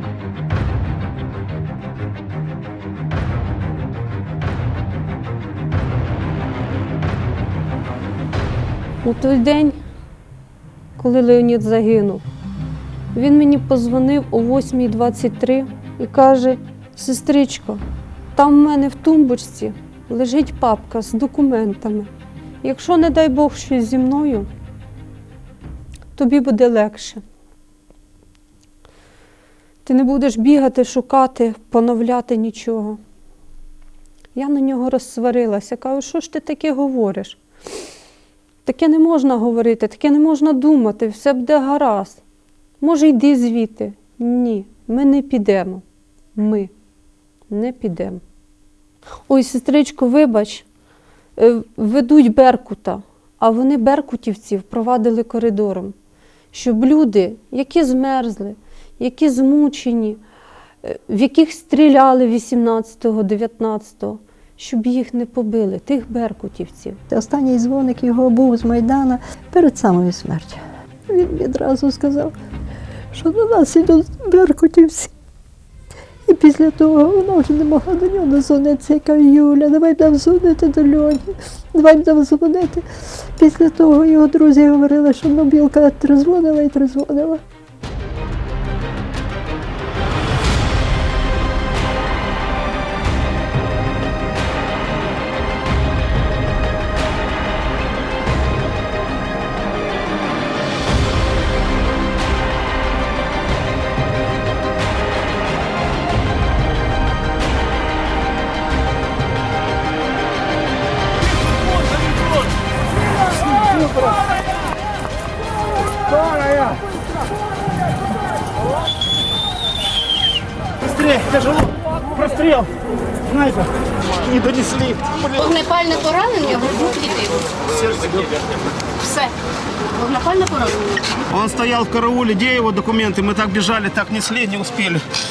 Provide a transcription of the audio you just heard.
У той день, коли Леонід загинув, він мені позвонив о 8.23 і каже: сестричко, там в мене в тумбочці лежить папка з документами. Якщо, не дай Бог, щось зі мною, тобі буде легше. Ти не будеш бігати, шукати, поновляти нічого. Я на нього розсварилася, кажу, що ж ти таке говориш? Таке не можна говорити, таке не можна думати, все буде гаразд. Може, йди звідти. Ні, ми не підемо. Ми не підемо. Ой, сестричко, вибач, е, ведуть Беркута, а вони беркутівців провадили коридором, щоб люди, які змерзли, які змучені, е, в яких стріляли 18-го, 19-го, щоб їх не побили, тих беркутівців. Останній дзвоник його був з Майдана перед самою смертю. Він відразу сказав, що до нас ідуть беркутівці. І після того вона вже не могла до нього дозвонитися, яка Юля, давай там дзвонити до Льоні, давай будемо дзвонити. Після того його друзі говорили, що мобілка тризвонила і тризвонила. Вогнепальне поранення, грудну клітину. Все. Вогнепальне поранення. Он стоял в карауле, где его документы? Мы так бежали, так несли, не успели.